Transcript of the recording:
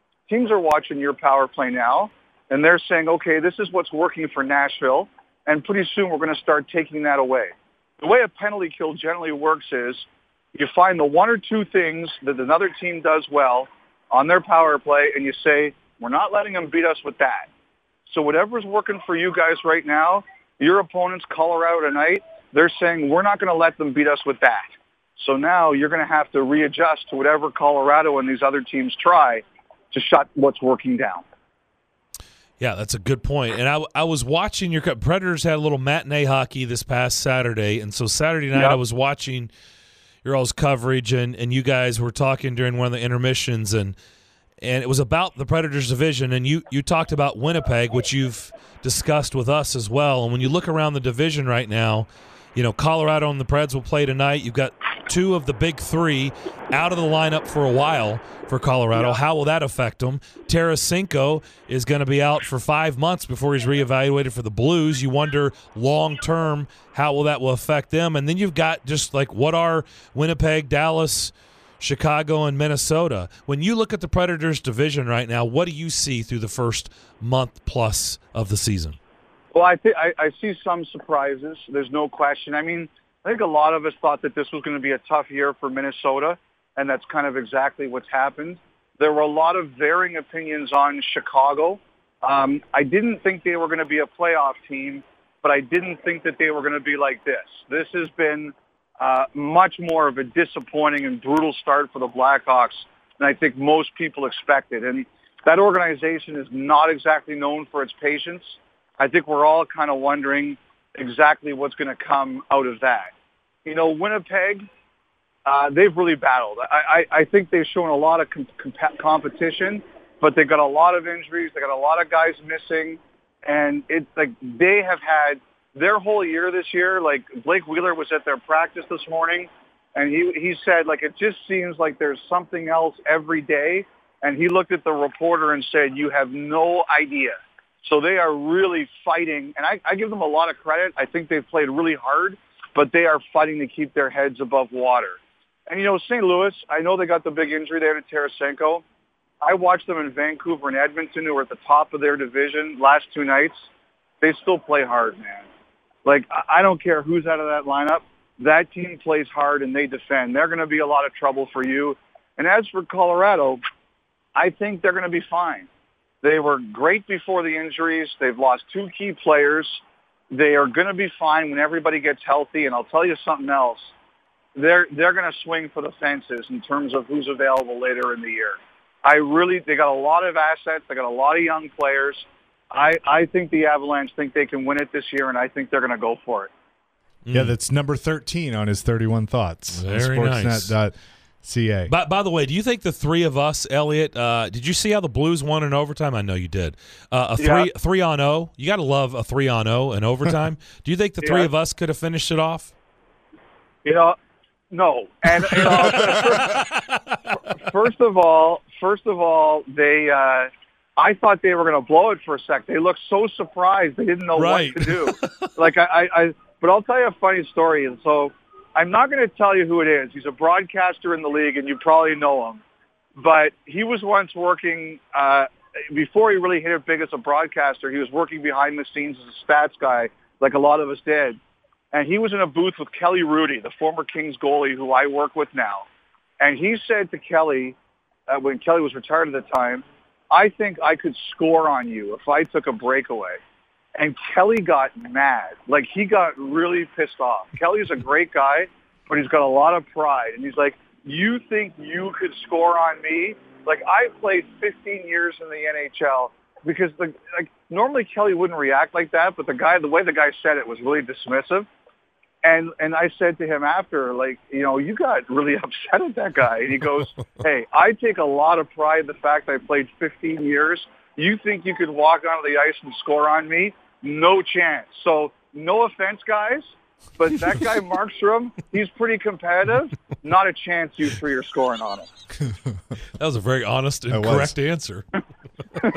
teams are watching your power play now, and they're saying, okay, this is what's working for Nashville, and pretty soon we're going to start taking that away. The way a penalty kill generally works is you find the one or two things that another team does well on their power play, and you say, we're not letting them beat us with that. So whatever's working for you guys right now, your opponents, Colorado tonight, they're saying we're not going to let them beat us with that. So now you're going to have to readjust to whatever Colorado and these other teams try to shut what's working down. Yeah, that's a good point. And I, I was watching your Predators had a little matinee hockey this past Saturday, and so Saturday night yep. I was watching your all's coverage, and and you guys were talking during one of the intermissions, and and it was about the Predators division, and you you talked about Winnipeg, which you've discussed with us as well. And when you look around the division right now, you know Colorado and the Preds will play tonight. You've got two of the big three out of the lineup for a while for Colorado. Yeah. How will that affect them? Tarasenko is going to be out for five months before he's reevaluated for the Blues. You wonder long term how will that will affect them. And then you've got just like what are Winnipeg, Dallas, Chicago, and Minnesota. When you look at the Predators division right now, what do you see through the first month plus of the season? Well, I, th- I, I see some surprises. There's no question. I mean, I think a lot of us thought that this was going to be a tough year for Minnesota, and that's kind of exactly what's happened. There were a lot of varying opinions on Chicago. Um, I didn't think they were going to be a playoff team, but I didn't think that they were going to be like this. This has been uh, much more of a disappointing and brutal start for the Blackhawks than I think most people expected. And that organization is not exactly known for its patience. I think we're all kind of wondering exactly what's going to come out of that. You know, Winnipeg, uh, they've really battled. I, I, I think they've shown a lot of com- com- competition, but they've got a lot of injuries. They've got a lot of guys missing, and it's like they have had their whole year this year. Like Blake Wheeler was at their practice this morning, and he he said like it just seems like there's something else every day. And he looked at the reporter and said, "You have no idea." So they are really fighting, and I, I give them a lot of credit. I think they've played really hard, but they are fighting to keep their heads above water. And you know, St. Louis, I know they got the big injury there to Tarasenko. I watched them in Vancouver and Edmonton, who were at the top of their division last two nights. They still play hard, man. Like I don't care who's out of that lineup. That team plays hard and they defend. They're going to be a lot of trouble for you. And as for Colorado, I think they're going to be fine. They were great before the injuries. They've lost two key players. They are going to be fine when everybody gets healthy. And I'll tell you something else. They're they're going to swing for the fences in terms of who's available later in the year. I really they got a lot of assets. They got a lot of young players. I I think the Avalanche think they can win it this year, and I think they're going to go for it. Yeah, mm. that's number thirteen on his thirty-one thoughts. Very Sportsnet. nice. CA. By, by the way, do you think the three of us, Elliot? Uh, did you see how the Blues won in overtime? I know you did. Uh, a three yeah. three on zero. Oh. You got to love a three on zero oh in overtime. do you think the yeah. three of us could have finished it off? You know, no. And you know, first, first of all, first of all, they uh, I thought they were going to blow it for a sec. They looked so surprised. They didn't know right. what to do. like I, I, I, but I'll tell you a funny story. And so I'm not going to tell you who it is. He's a broadcaster in the league, and you probably know him. But he was once working uh, before he really hit it big as a broadcaster. He was working behind the scenes as a stats guy, like a lot of us did. And he was in a booth with Kelly Hrudey, the former Kings goalie who I work with now. And he said to Kelly, uh, when Kelly was retired at the time, I think I could score on you if I took a breakaway. And Kelly got mad. Like he got really pissed off. Kelly's a great guy, but he's got a lot of pride. And he's like, you think you could score on me? Like I played 15 years in the NHL because the like normally Kelly wouldn't react like that, but the guy, the way the guy said it was really dismissive. And and I said to him after, like, you know, you got really upset at that guy. And he goes, Hey, I take a lot of pride in the fact I played 15 years. You think you could walk onto the ice and score on me? No chance. So no offense, guys, but that guy Markstrom, he's pretty competitive. Not a chance you three are scoring on him. that was a very honest and correct answer.